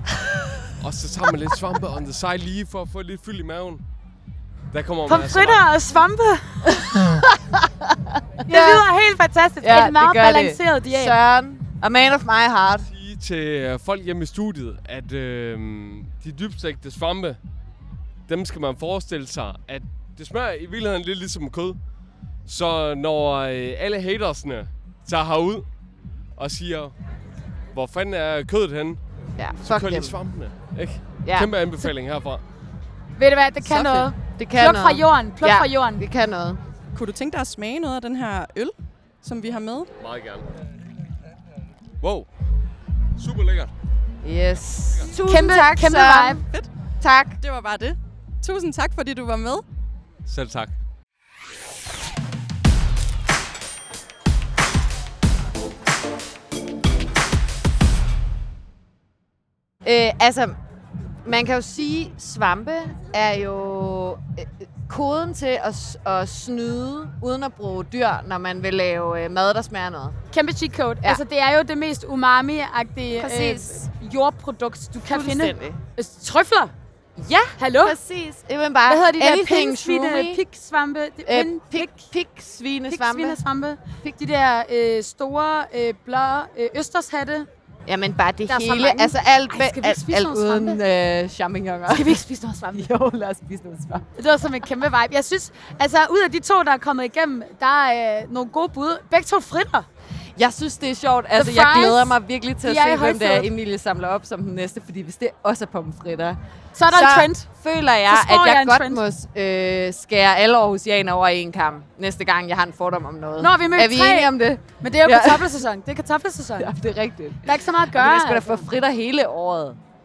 og så tager man lidt svampe on the side lige for at få lidt fyld i maven. Der kommer man altså Pomfritter ret- og svampe. det lyder helt fantastisk. Ja, en meget balanceret diæt. Søren, a man of my heart. sige til øh, folk hjemme i studiet, at øh, de dybstægte svampe, dem skal man forestille sig, at det smager i virkeligheden lidt ligesom kød. Så når øh, alle hatersne tager herud og siger, hvor fanden er kødet henne, Ja, så fuck kør lige dem. svampene. Ikke? Ja. Kæmpe anbefaling herfra. Ved du hvad, det kan Så fedt. noget. Det kan Pluk noget. fra jorden, pluk Ja. fra jorden. Det kan noget. Kunne du tænke dig at smage noget af den her øl, som vi har med? Meget gerne. Wow. Super lækkert. Yes. Tusind Kæmpe, tak, kæmpe Søren. vibe. Tak. Det var bare det. Tusind tak, fordi du var med. Selv tak. Øh, altså, man kan jo sige, svampe er jo øh, koden til at, s- at snyde uden at bruge dyr, når man vil lave øh, mad, der smager af noget. Kæmpe cheat code. Ja. Ja. Altså, det er jo det mest umami-agtige øh, Præcis. jordprodukt, du kan finde. Fuldstændig. Øh, Trøfler. Ja, Hallo? præcis. Even bare Hvad hedder de der anything pindsvine, shroomy. piksvampe? Det- Øh, pind- pik, pik, svine, svampe. Piksvinesvampe. De der øh, store, øh, blå øh, østershatte. Jamen bare det Der er så hele. mange. Altså alt, Ej, skal alt, vi ikke spise alt nogle svampe? uden øh, champignoner. Skal vi ikke spise noget svampe? Jo, lad os spise nogle svampe. Det lyder som en kæmpe vibe. Jeg synes, altså ud af de to, der er kommet igennem, der er øh, nogle gode bud. Begge to fritter. Jeg synes, det er sjovt. Altså, jeg fries, glæder mig virkelig til at de er i se, hvem det er, højsædet. Emilie samler op som den næste. Fordi hvis det også er pomfritter, Så er der en trend. føler jeg, Så at spår jeg, jeg en godt trend. må øh, skære alle Aarhusianer over en kamp, næste gang jeg har en fordom om noget. Nå, vi mødte er vi tre. enige om det? Men det er jo Ja. ja. kartoffelsæson. Det er kartoffelsæson. Ja, Ja. det er rigtigt. Der er ikke så meget at Men gøre. jeg skal da få fritter hele året.